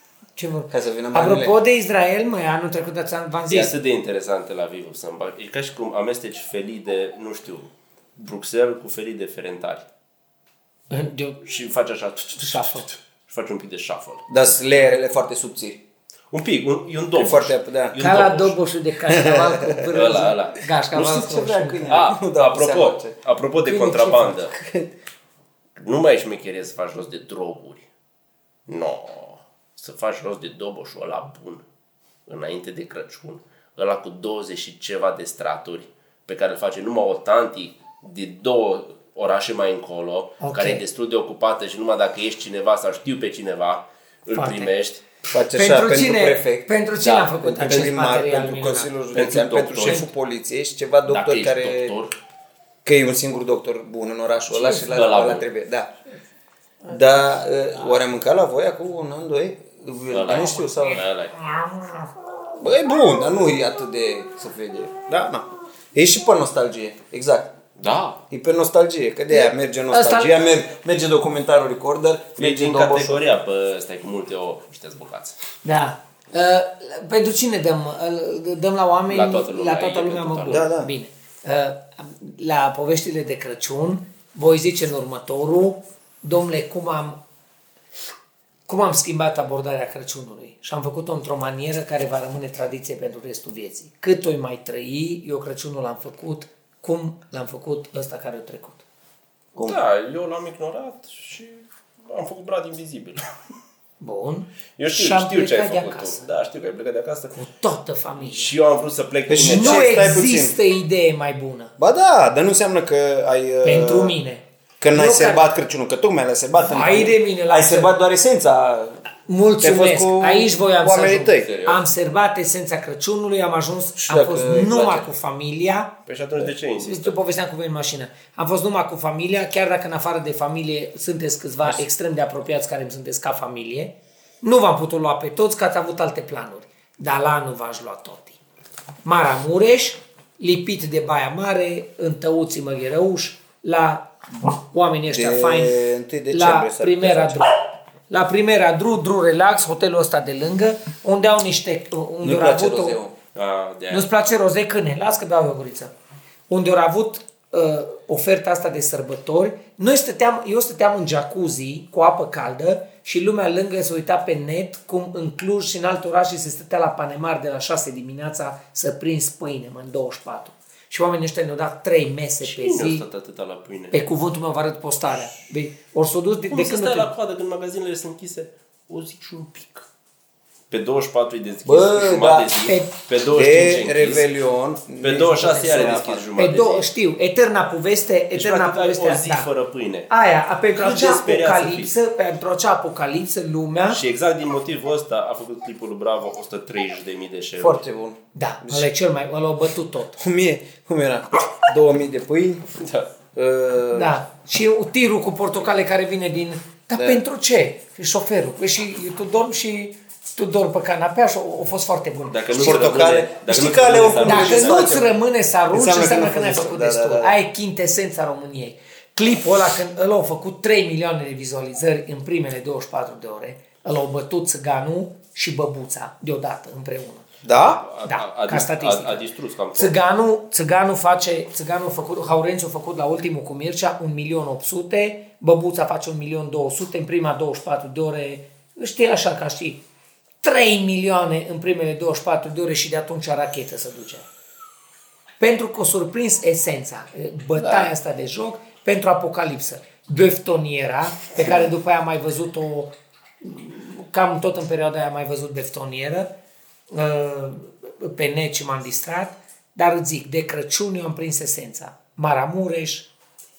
Ce vor... Ca să vină Apropo manele. de Israel, mai anul trecut ți-am v-am Este zis. atât de interesant Tel Avivul să îmi bag. E ca și cum amesteci felii de, nu știu, Bruxelles cu felii de Ferentari. De- Și faci așa, tu, tu, tu, Shuffle. tu, tu, și faci un pic de shuffle. Dar sunt leerele foarte subțiri. Un pic, un, e un doboș. foarte, da. E un Ca la doboș. doboșul de cașcaval cu vârlă. Ăla, ăla. Cașcaval Nu cu știu ce vrea câinele. A, Nu dau Ah, seama apropo, ce. apropo de Câine, ce contrabandă. faci? Nu mai ești mecherie să faci rost de droguri. Nu. No. Să faci rost de doboșul ăla bun. Înainte de Crăciun. Ăla cu 20 și ceva de straturi pe care îl face numai o tanti de două orașe mai încolo, Ok. okay. care e destul de ocupată și numai dacă ești cineva sau știu pe cineva, îl Foarte. Foarte. primești. Face așa, Pentru pentru cine, prefect. pentru cine Da, a făcut pentru acest primar, material pentru minunat? Consiliul Județean, Pentru pentru doctor. șeful poliției și ceva Dacă doctor ești care... doctor, Că e un singur doctor bun în orașul ăla și la, Ăla la, bun. trebuie, da. Dar ă, oare am mâncat la voi acum un an, doi? ăla Nu știu, sau... Ăla e. Bă, e bun, dar nu e atât de să vede. Da, na. E și pe nostalgie, exact. Da. E pe nostalgie, că de aia merge nostalgia, Asta- merge, merge documentarul recorder, E merge din doboșul. categoria, pe stai cu multe o ăștia zbucați. Da. Uh, pentru cine dăm? Uh, Dăm la oameni, La toată lumea, la toată e lumea mă pentru bun. toată lumea. Da, da. Bine. Uh, la poveștile de Crăciun voi zice în următorul, domnule, cum am cum am schimbat abordarea Crăciunului și am făcut-o într-o manieră care va rămâne tradiție pentru restul vieții. Cât o mai trăi, eu Crăciunul l-am făcut, cum l-am făcut ăsta care a trecut. Cum? Da, eu l-am ignorat și am făcut brad invizibil. Bun. Eu știu, Și am știu ce ai plecat de făcut acasă. tu. Da, știu că ai plecat de acasă. Cu toată familia. Păi Și eu am vrut să plec Deci cu mine. nu- Nu ce, stai există idee mai bună. Ba da, dar nu înseamnă că ai... ă, Pentru mine. Că n-ai Eu sărbat Crăciunul, că tocmai l-ai sărbat. Vai în- de mine, l-am Ai sărbat doar esența. Te-ai Mulțumesc. fost cu Aici voiam să oamenii ajung. tăi. Serios. Am servat esența Crăciunului, am ajuns, Și am dacă fost îi numai place. cu familia. Păi și atunci de ce insist? Eu povesteam cu voi în mașină. Am fost numai cu familia, chiar dacă în afară de familie sunteți câțiva extrem de apropiați care îmi sunteți ca familie. Nu v-am putut lua pe toți, că ați avut alte planuri. Dar la anul v-aș lua toți. Maramureș, lipit de Baia Mare, în Tăuții Măgherăuș, la oamenii ăștia De faini, 1 decembrie s-ar la putea primera dru. La primera dru, dru relax, hotelul ăsta de lângă, unde au niște... Unde Nu-i au place avut o- rozeul. A, Ah, de aia. nu-ți place roze câine, las că beau eu o guriță. Unde au avut uh, oferta asta de sărbători, noi stăteam, eu stăteam în jacuzzi cu apă caldă și lumea lângă se uita pe net cum în Cluj și în alte orașe se stătea la Panemar de la 6 dimineața să prinzi pâine mă, în 24. Și oamenii ăștia ne-au dat 3 mese pe Nu zi. stat atâta la pâine. Pe cuvântul meu vă arăt postarea. Vei- Ori s-o dus de, Cum de să când... stai nu te- la coadă când magazinele sunt închise? O zi și un pic. Pe 24 e deschis Bă, jumătate da. de zi. Pe- Pe 25 e De închis. Revelion. Pe 26 iar e deschis Pe jumătate de Păi, două, zi. știu, eterna poveste, Deci eterna da. practic poveste. ai o zi fără pâine. Aia, a- pentru Cât de acea speriat să apocalipsă, pentru acea apocalipsă, lumea... Și exact din motivul ăsta a făcut clipul lui Bravo 130.000 de share Foarte bun. Da, ăla e cel mai... ăla a bătut tot. Cum e? Cum era? 2000 de pâini. Da. Uh, Da. Și tirul cu portocale care vine din... Dar da. pentru ce? E șoferul. Păi și tu dormi și tu dormi pe canapea și a, a fost foarte bun. Dacă nu Portocale. se rămâne, dacă Știi nu că se alea rămâne, au s-ar făcut merge să- Dacă nu-ți rămâne să arunci, Da. Înseamnă că- înseamnă că înseamnă n-a că n-ai fost făcut destul. Da, destul. da, da. Aia e chintesența României. Clipul ăla, când ăla au făcut 3 milioane de vizualizări în primele 24 de ore, ăla au bătut țăganul și băbuța deodată, împreună. da? A- Da, a- a- ca statistică. a- a distrus cam tot. Țăganul, țăganul face, țăganul a făcut, Haurențiu a făcut la ultimul cu Mircea 1.800.000, Băbuța face 1.200.000 în prima 24 de ore, știi așa ca știi, 3 milioane în primele 24 de ore și de atunci rachetă să duce. Pentru că a surprins esența, bătaia asta de joc, pentru Apocalipsă. Beftoniera, pe care după aia am mai văzut-o, cam tot în perioada aia am mai văzut Beftonieră, uh, pe neci m-am distrat, dar îți zic, de Crăciun eu am prins esența. Maramureș,